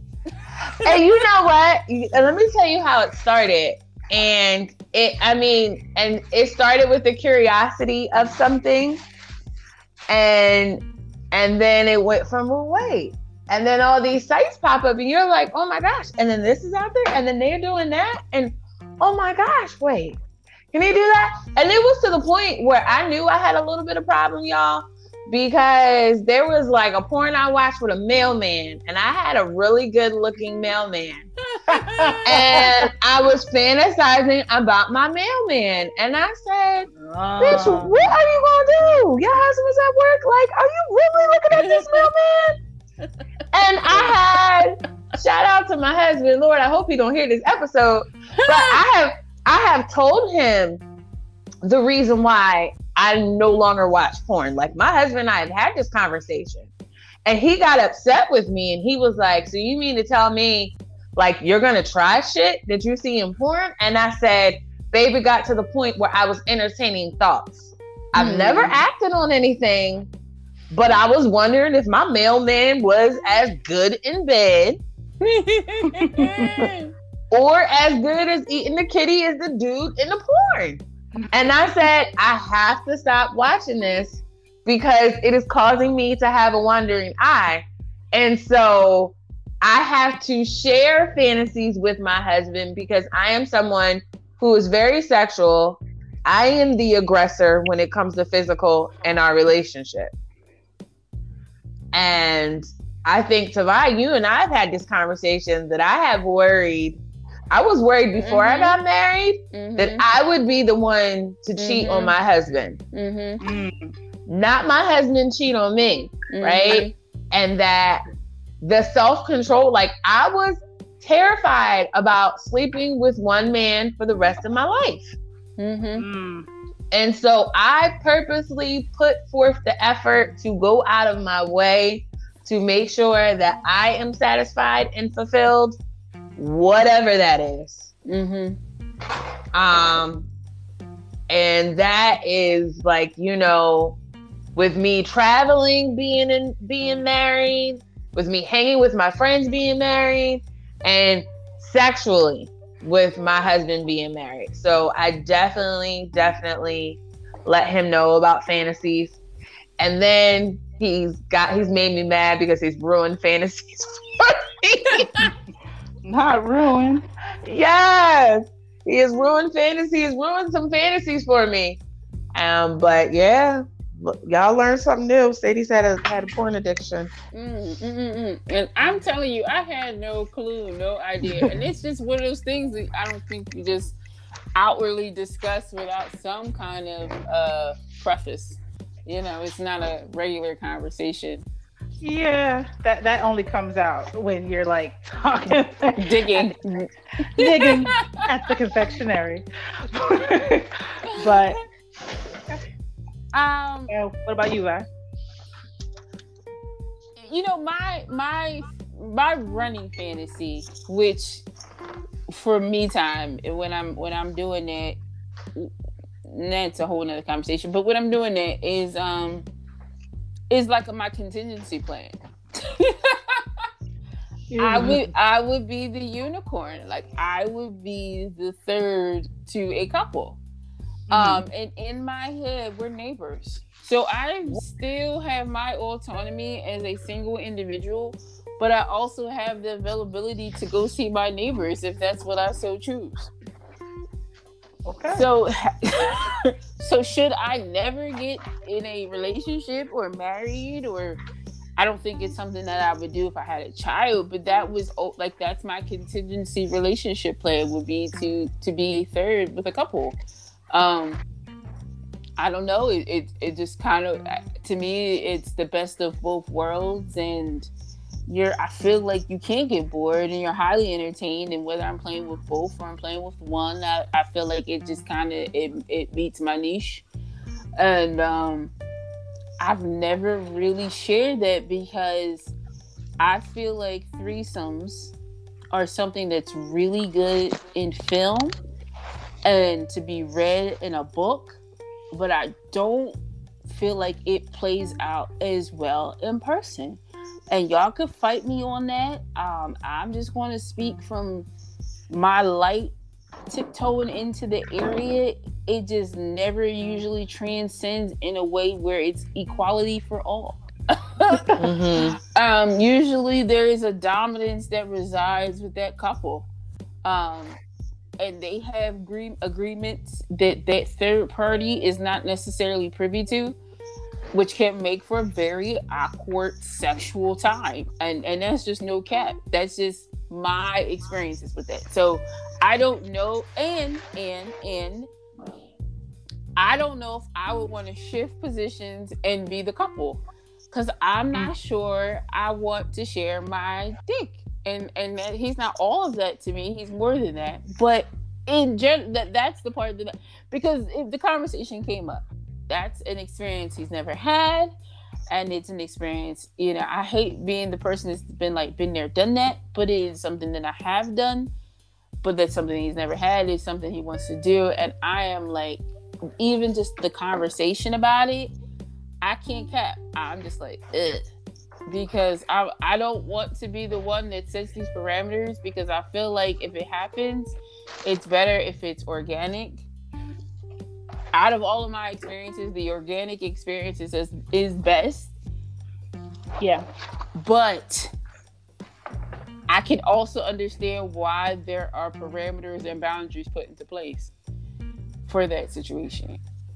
and you know what? Let me tell you how it started. And it, I mean, and it started with the curiosity of something, and and then it went from well, wait, and then all these sites pop up, and you're like, oh my gosh, and then this is out there, and then they're doing that, and oh my gosh, wait, can you do that? And it was to the point where I knew I had a little bit of problem, y'all because there was like a porn I watched with a mailman, and I had a really good looking mailman. and I was fantasizing about my mailman. And I said, Bitch, ah. what are you gonna do? Your husband's at work. Like, are you really looking at this mailman? and I had shout out to my husband, Lord, I hope he don't hear this episode. But I have I have told him the reason why I no longer watch porn. Like my husband and I have had this conversation. And he got upset with me and he was like, So you mean to tell me like you're gonna try shit that you see in porn? And I said, Baby got to the point where I was entertaining thoughts. I've mm. never acted on anything, but I was wondering if my mailman was as good in bed or as good as eating the kitty as the dude in the porn. And I said, I have to stop watching this because it is causing me to have a wandering eye. And so I have to share fantasies with my husband because I am someone who is very sexual. I am the aggressor when it comes to physical in our relationship. And I think Tavai, you and I have had this conversation that I have worried I was worried before mm-hmm. I got married mm-hmm. that I would be the one to cheat on mm-hmm. my husband. Mm-hmm. Mm. Not my husband cheat on me, right? And that the self control, like I was terrified about sleeping with one man for the rest of my life. Mm. And so I purposely put forth the effort to go out of my way to make sure that I am satisfied and fulfilled whatever that is. Mm-hmm. Um, and that is like you know, with me traveling, being in, being married, with me hanging with my friends, being married, and sexually with my husband being married. So I definitely, definitely let him know about fantasies. And then he's got he's made me mad because he's ruined fantasies for me. Not ruined. Yes. He has ruined fantasies, ruined some fantasies for me. Um, but yeah, y'all learned something new. Sadie's had a had a porn addiction. Mm, mm, mm, mm. And I'm telling you, I had no clue, no idea. and it's just one of those things that I don't think you just outwardly discuss without some kind of uh, preface. You know, it's not a regular conversation. Yeah, that that only comes out when you're like talking, digging, digging at the confectionery. but um, yeah, what about you, Vi? You know, my my my running fantasy, which for me time when I'm when I'm doing it, that's a whole nother conversation. But when I'm doing that is um is like my contingency plan. I would I would be the unicorn. Like I would be the third to a couple. Mm-hmm. Um and in my head we're neighbors. So I still have my autonomy as a single individual, but I also have the availability to go see my neighbors if that's what I so choose. Okay. So, so should I never get in a relationship or married or I don't think it's something that I would do if I had a child, but that was like that's my contingency relationship plan would be to to be third with a couple. Um I don't know. It it, it just kind of to me it's the best of both worlds and you're I feel like you can't get bored and you're highly entertained and whether I'm playing with both or I'm playing with one I, I feel like it just kind of it, it meets my niche. And um I've never really shared that because I feel like threesomes are something that's really good in film and to be read in a book but I don't feel like it plays out as well in person and y'all could fight me on that. Um, I'm just going to speak from my light tiptoeing into the area. It just never usually transcends in a way where it's equality for all. mm-hmm. um, usually there is a dominance that resides with that couple. Um, and they have agree- agreements that that third party is not necessarily privy to which can make for a very awkward sexual time. And and that's just no cap. That's just my experiences with that. So I don't know and and and I don't know if I would want to shift positions and be the couple cuz I'm not mm. sure I want to share my dick. And and that he's not all of that to me. He's more than that. But in general that that's the part that because if the conversation came up that's an experience he's never had and it's an experience you know i hate being the person that's been like been there done that but it is something that i have done but that's something he's never had it's something he wants to do and i am like even just the conversation about it i can't cap i'm just like Ugh. because I, I don't want to be the one that sets these parameters because i feel like if it happens it's better if it's organic out of all of my experiences, the organic experiences is, is best. Yeah. But I can also understand why there are parameters and boundaries put into place for that situation.